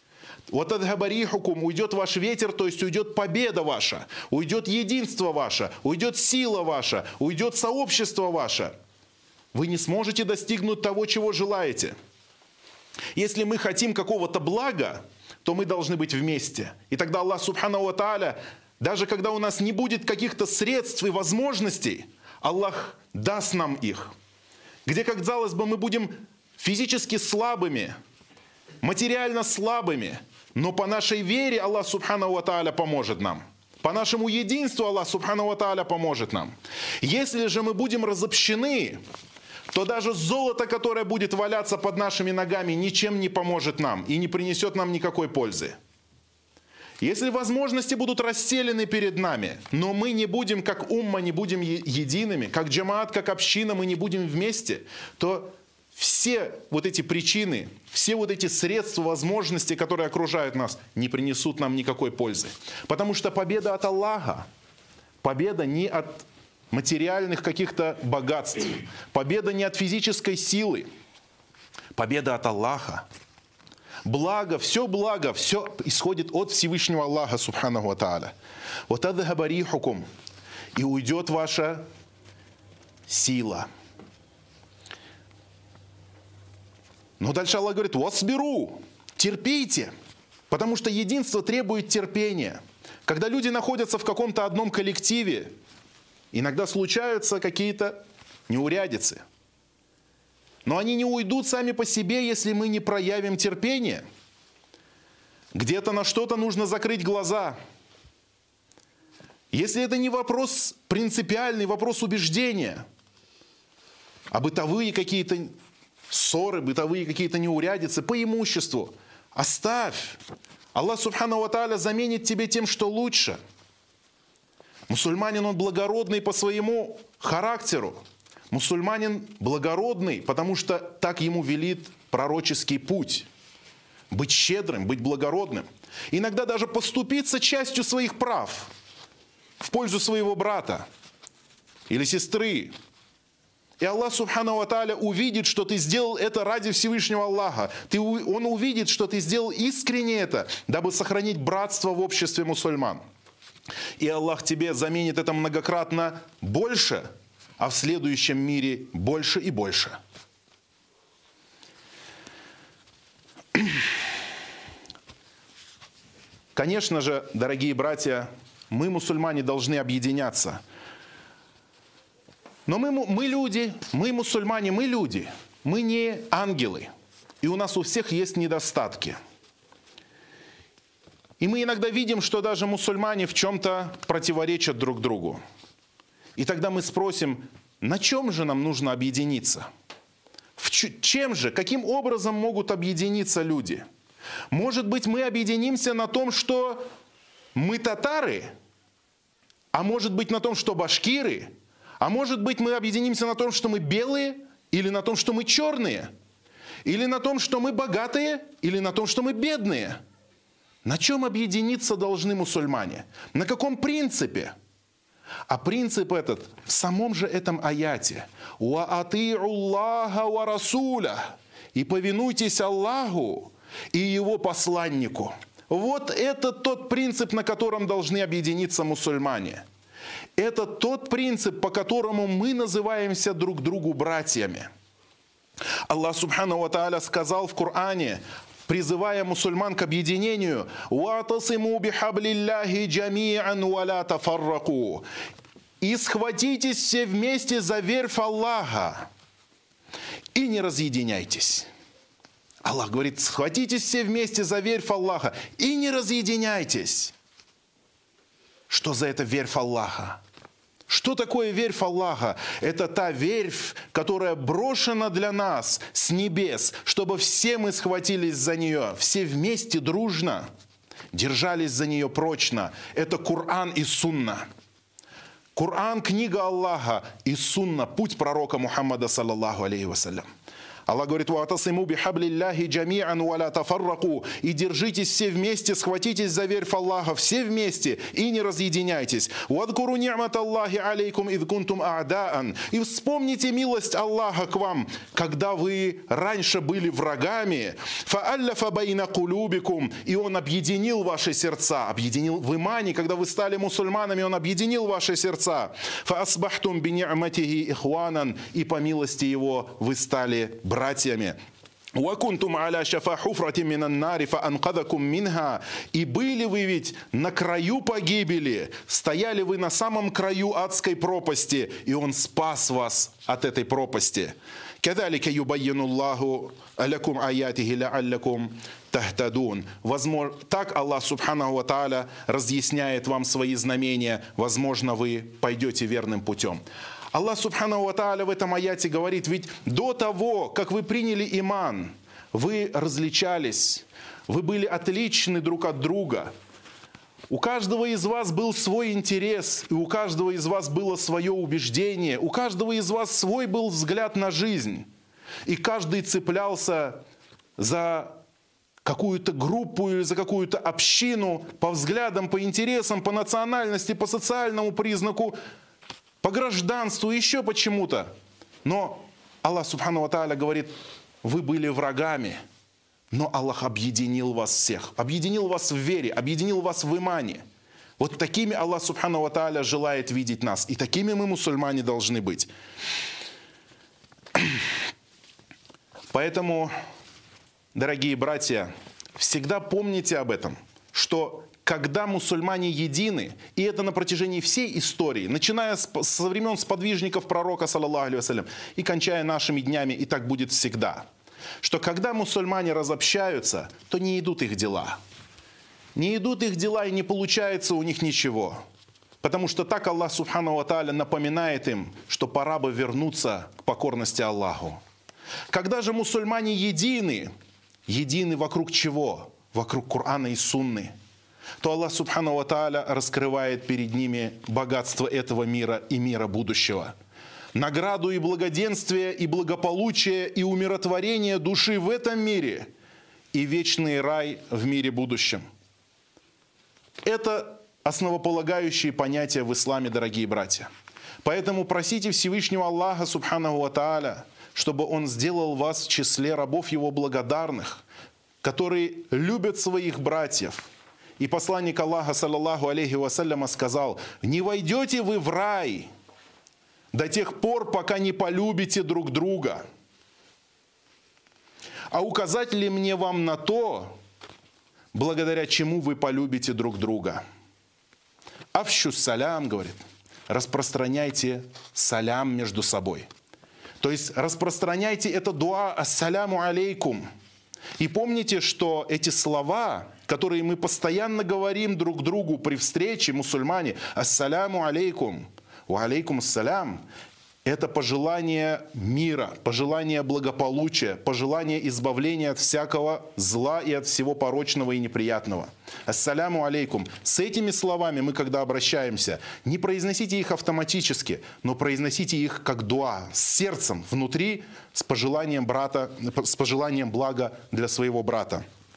Вот от габарихукум уйдет ваш ветер, то есть уйдет победа ваша, уйдет единство ваше, уйдет сила ваша, уйдет сообщество ваше. Вы не сможете достигнуть того, чего желаете. Если мы хотим какого-то блага, то мы должны быть вместе. И тогда Аллах Субхану Ва Тааля, даже когда у нас не будет каких-то средств и возможностей, Аллах даст нам их. Где, как казалось бы, мы будем физически слабыми, материально слабыми, но по нашей вере Аллах Субхану Ва поможет нам. По нашему единству Аллах Субхану Ва поможет нам. Если же мы будем разобщены, то даже золото, которое будет валяться под нашими ногами, ничем не поможет нам и не принесет нам никакой пользы. Если возможности будут расселены перед нами, но мы не будем как умма, не будем едиными, как джамаат, как община, мы не будем вместе, то все вот эти причины, все вот эти средства, возможности, которые окружают нас, не принесут нам никакой пользы. Потому что победа от Аллаха, победа не от материальных каких-то богатств, победа не от физической силы, победа от Аллаха. Благо, все благо, все исходит от Всевышнего Аллаха, Субханаху Тааля. Вот это и уйдет ваша сила – Но дальше Аллах говорит, вас беру, терпите, потому что единство требует терпения. Когда люди находятся в каком-то одном коллективе, иногда случаются какие-то неурядицы. Но они не уйдут сами по себе, если мы не проявим терпение. Где-то на что-то нужно закрыть глаза. Если это не вопрос принципиальный, вопрос убеждения, а бытовые какие-то ссоры, бытовые какие-то неурядицы по имуществу. Оставь. Аллах Субхану Ва заменит тебе тем, что лучше. Мусульманин, он благородный по своему характеру. Мусульманин благородный, потому что так ему велит пророческий путь. Быть щедрым, быть благородным. Иногда даже поступиться частью своих прав в пользу своего брата или сестры, и Аллах Субхану Ва Тааля увидит, что ты сделал это ради Всевышнего Аллаха. Ты, он увидит, что ты сделал искренне это, дабы сохранить братство в обществе мусульман. И Аллах тебе заменит это многократно больше, а в следующем мире больше и больше. Конечно же, дорогие братья, мы, мусульмане, должны объединяться – но мы, мы люди, мы мусульмане, мы люди. Мы не ангелы. И у нас у всех есть недостатки. И мы иногда видим, что даже мусульмане в чем-то противоречат друг другу. И тогда мы спросим, на чем же нам нужно объединиться? В чем же, каким образом могут объединиться люди? Может быть, мы объединимся на том, что мы татары, а может быть на том, что башкиры, а может быть, мы объединимся на том, что мы белые, или на том, что мы черные, или на том, что мы богатые, или на том, что мы бедные. На чем объединиться должны мусульмане? На каком принципе? А принцип этот в самом же этом аяте. «Ва Аллаха ва расуля» и повинуйтесь Аллаху и Его посланнику. Вот это тот принцип, на котором должны объединиться мусульмане. Это тот принцип, по которому мы называемся друг другу братьями. Аллах Субхану Ва Тааля сказал в Коране, призывая мусульман к объединению, и схватитесь все вместе за верфь Аллаха и не разъединяйтесь. Аллах говорит, схватитесь все вместе за верфь Аллаха и не разъединяйтесь. Что за это верфь Аллаха? Что такое верфь Аллаха? Это та верфь, которая брошена для нас с небес, чтобы все мы схватились за нее, все вместе дружно держались за нее прочно. Это Коран и Сунна. Коран – книга Аллаха и Сунна – путь пророка Мухаммада, саллаллаху алейхи вассалям. Аллах говорит, «Ватасиму бихаблиллахи джами'ан валя тафарраку» и держитесь все вместе, схватитесь за верфь Аллаха, все вместе, и не разъединяйтесь. «Вадкуру ни'мат Аллахи алейкум ид кунтум а'даан» и вспомните милость Аллаха к вам, когда вы раньше были врагами. «Фаалляфа байна кулюбикум» и Он объединил ваши сердца, объединил в имане, когда вы стали мусульманами, Он объединил ваши сердца. «Фаасбахтум бини'матихи ихванан» и по милости Его вы стали братьями братьями. «Вакунтум аля хуфрати минан нари фаанкадакум минха». И были вы ведь на краю погибели, стояли вы на самом краю адской пропасти, и Он спас вас от этой пропасти. «Кадалика юбайяну Аллаху алякум аятихи алякум тахтадун». Так Аллах Субхану Ва Тааля разъясняет вам свои знамения. Возможно, вы пойдете верным путем. Аллах Субхану Ва в этом аяте говорит, ведь до того, как вы приняли иман, вы различались, вы были отличны друг от друга. У каждого из вас был свой интерес, и у каждого из вас было свое убеждение, у каждого из вас свой был взгляд на жизнь. И каждый цеплялся за какую-то группу или за какую-то общину по взглядам, по интересам, по национальности, по социальному признаку, по гражданству, еще почему-то. Но Аллах Субхану Ва говорит, вы были врагами, но Аллах объединил вас всех, объединил вас в вере, объединил вас в имане. Вот такими Аллах Субхану Ва желает видеть нас, и такими мы, мусульмане, должны быть. Поэтому, дорогие братья, всегда помните об этом, что когда мусульмане едины, и это на протяжении всей истории, начиная с, со времен сподвижников пророка, саллаллаху алейhi и кончая нашими днями, и так будет всегда, что когда мусульмане разобщаются, то не идут их дела. Не идут их дела и не получается у них ничего. Потому что так Аллах Субхану Ва напоминает им, что пора бы вернуться к покорности Аллаху. Когда же мусульмане едины, едины вокруг чего? Вокруг Корана и Сунны – то Аллах Субхану Ва Тааля раскрывает перед ними богатство этого мира и мира будущего. Награду и благоденствие, и благополучие, и умиротворение души в этом мире, и вечный рай в мире будущем. Это основополагающие понятия в исламе, дорогие братья. Поэтому просите Всевышнего Аллаха Субхану Ва Тааля, чтобы Он сделал вас в числе рабов Его благодарных, которые любят своих братьев – и посланник Аллаха, саллаллаху алейхи вассаляма, сказал, не войдете вы в рай до тех пор, пока не полюбите друг друга. А указать ли мне вам на то, благодаря чему вы полюбите друг друга? Авщу салям, говорит, распространяйте салям между собой. То есть распространяйте это дуа ассаляму алейкум. И помните, что эти слова, которые мы постоянно говорим друг другу при встрече, мусульмане, ассаляму алейкум, ва алейкум ассалям, это пожелание мира, пожелание благополучия, пожелание избавления от всякого зла и от всего порочного и неприятного. Ассаляму алейкум. С этими словами мы, когда обращаемся, не произносите их автоматически, но произносите их как дуа, с сердцем, внутри, с пожеланием брата, с пожеланием блага для своего брата.